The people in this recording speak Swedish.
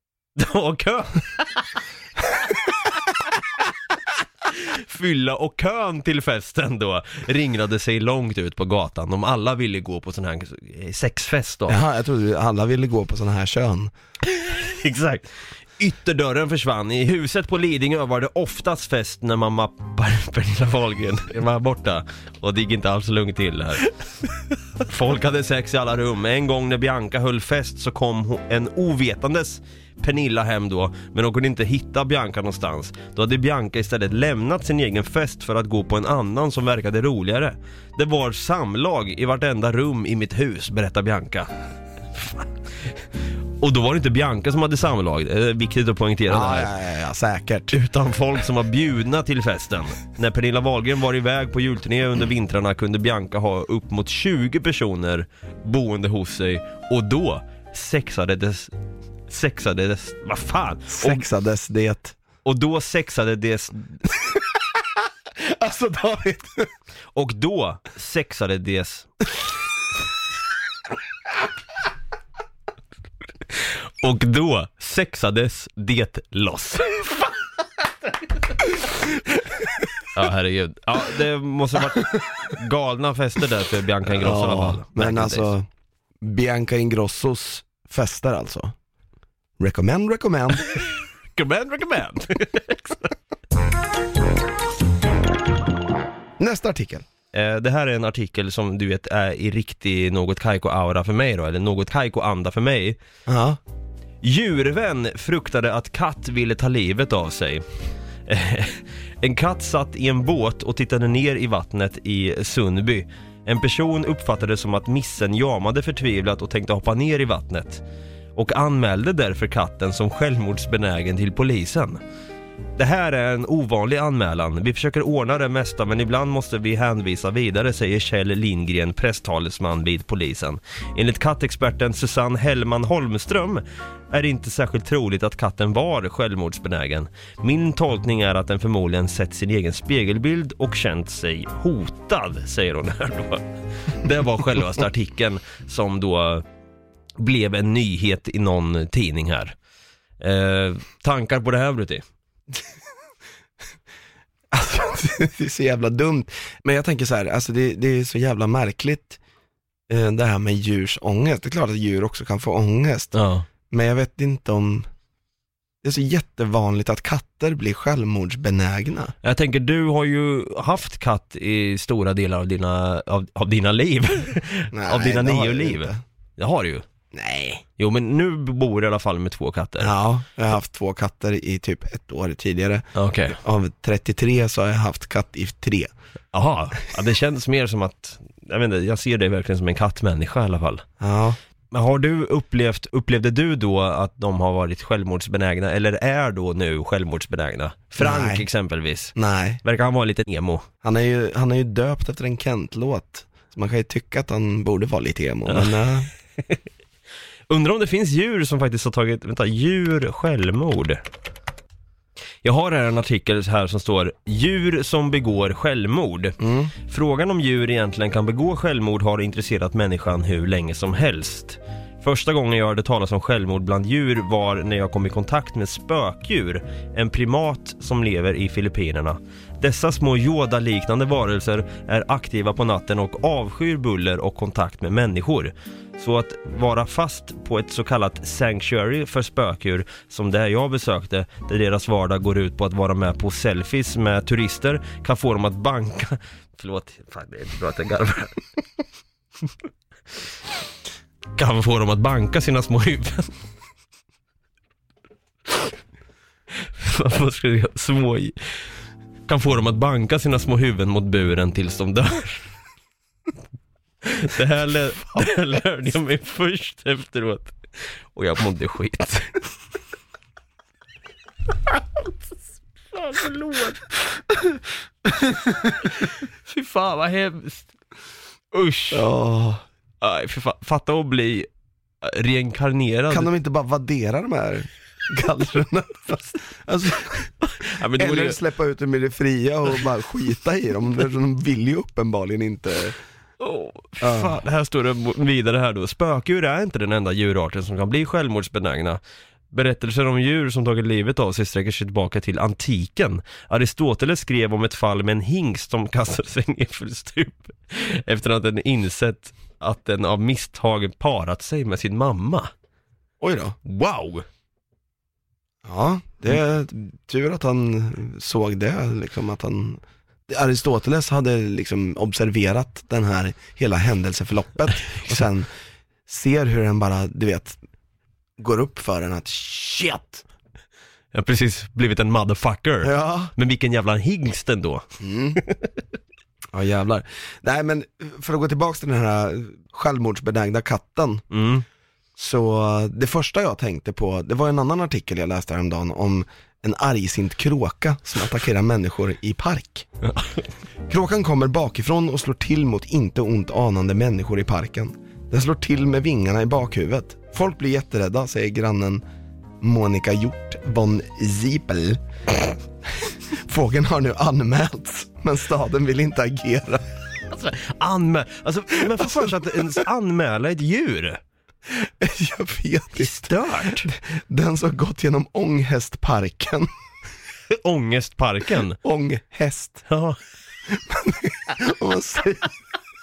Ja, kön! fylla och kön till festen då ringrade sig långt ut på gatan. De alla ville gå på sån här sexfest då. Jaha, jag trodde alla ville gå på sådana här kön. Exakt. Ytterdörren försvann. I huset på Lidingö var det oftast fest när mamma Per- Pernilla Wahlgren var borta. Och det gick inte alls lugnt till här. Folk hade sex i alla rum. En gång när Bianca höll fest så kom ho- en ovetandes Pernilla hem då, men hon kunde inte hitta Bianca någonstans. Då hade Bianca istället lämnat sin egen fest för att gå på en annan som verkade roligare. Det var samlag i vartenda rum i mitt hus, berättar Bianca. Och då var det inte Bianca som hade samlag, det är viktigt att poängtera det här. Ah, ja, ja, säkert. Utan folk som var bjudna till festen. När Pernilla Wahlgren var iväg på julturné under vintrarna kunde Bianca ha upp mot 20 personer boende hos sig och då sexades sexades, vad fan? Och, Sexades det. och då sexades Alltså David. och då sexades Och då sexades det loss. Ja herregud. Ja, det måste ha varit galna fester där för Bianca Ingrosso i alla fall. men Back in days. alltså, Bianca Ingrossos fester alltså. Recommend, recommend. Recommend, recommend. Nästa artikel. Eh, Det här är en artikel som du vet är i riktig något Kaiko-aura för mig då, eller något Kaiko-anda för mig. Ja. Djurvän fruktade att katt ville ta livet av sig. en katt satt i en båt och tittade ner i vattnet i Sundby. En person uppfattade det som att missen jamade förtvivlat och tänkte hoppa ner i vattnet och anmälde därför katten som självmordsbenägen till polisen. Det här är en ovanlig anmälan. Vi försöker ordna det mesta men ibland måste vi hänvisa vidare, säger Kjell Lindgren, presstalesman vid polisen. Enligt kattexperten Susanne Hellman Holmström är det inte särskilt troligt att katten var självmordsbenägen. Min tolkning är att den förmodligen sett sin egen spegelbild och känt sig hotad, säger hon här då. Det var självaste artikeln som då blev en nyhet i någon tidning här. Eh, tankar på det här Brutti? Alltså, det är så jävla dumt. Men jag tänker så här, alltså det, det är så jävla märkligt eh, det här med djurs ångest. Det är klart att djur också kan få ångest, Ja. men jag vet inte om det är så jättevanligt att katter blir självmordsbenägna. Jag tänker, du har ju haft katt i stora delar av dina, av, av dina liv. Nej, av dina det har nio jag liv. inte. Det har du ju. Nej. Jo men nu bor du i alla fall med två katter. Ja, jag har haft två katter i typ ett år tidigare. Okej. Av 33 så har jag haft katt i tre. Jaha, ja, det känns mer som att, jag vet inte, jag ser dig verkligen som en kattmänniska i alla fall. Ja. Men har du upplevt, upplevde du då att de har varit självmordsbenägna eller är då nu självmordsbenägna? Frank Nej. exempelvis, Nej, verkar han vara lite emo. han är ju, han är ju döpt efter en Kent-låt. Så man kan ju tycka att han borde vara lite emo, men eh, Undrar om det finns djur som faktiskt har tagit, vänta, djur självmord. Jag har här en artikel här som står Djur som begår självmord. Frågan om djur egentligen kan begå självmord har intresserat människan hur länge som helst. Första gången jag hörde talas om självmord bland djur var när jag kom i kontakt med spökdjur, en primat som lever i Filippinerna. Dessa små Yoda-liknande varelser är aktiva på natten och avskyr buller och kontakt med människor. Så att vara fast på ett så kallat sanctuary för spökdjur, som det jag besökte, där deras vardag går ut på att vara med på selfies med turister, kan få dem att banka... Förlåt, fan det är inte bra att jag garvar. kan få dem att banka sina små huvuden. Vad ska jag säga? Små... i- Kan få dem att banka sina små huvuden mot buren tills de dör. Det här, lä- det här lärde jag mig först efteråt. Och jag mådde skit. fan, förlåt. Fy fan vad hemskt. Usch. ja. Aj, för fa- fatta att bli eh, reinkarnerad. Kan de inte bara vaddera de här gallren? Fast- alltså, ja, men då är det eller ju- släppa ut dem i det fria och bara skita i dem, för de vill ju uppenbarligen inte. Åh, Ja. fan. Här står det vidare här då. Spökdjur är inte den enda djurarten som kan bli självmordsbenägna. Berättelser om djur som tagit livet av sig sträcker sig tillbaka till antiken. Aristoteles skrev om ett fall med en hingst som kastade sig ner för ett stup efter att den insett att den av misstag parat sig med sin mamma. Oj då. Wow! Ja, det är tur att han såg det, liksom att han Aristoteles hade liksom observerat den här hela händelseförloppet och sen ser hur den bara, du vet, går upp för den att shit! Jag har precis blivit en motherfucker. Ja. Men vilken jävla hingst ändå. Ja jävlar. Nej men för att gå tillbaka till den här självmordsbenägna katten. Mm. Så det första jag tänkte på, det var en annan artikel jag läste häromdagen om en argsint kråka som attackerar människor i park. Kråkan kommer bakifrån och slår till mot inte ont anande människor i parken. Den slår till med vingarna i bakhuvudet. Folk blir jätterädda, säger grannen Monica Hjort von Ziepel. Fågeln har nu anmälts, men staden vill inte agera. Anmäl... Alltså, men får för sig att ens anmäla ett djur. Jag vet Det är inte. stört. Den som gått genom Ånghästparken, Ångestparken. Ånghäst, Ja. Om man säger,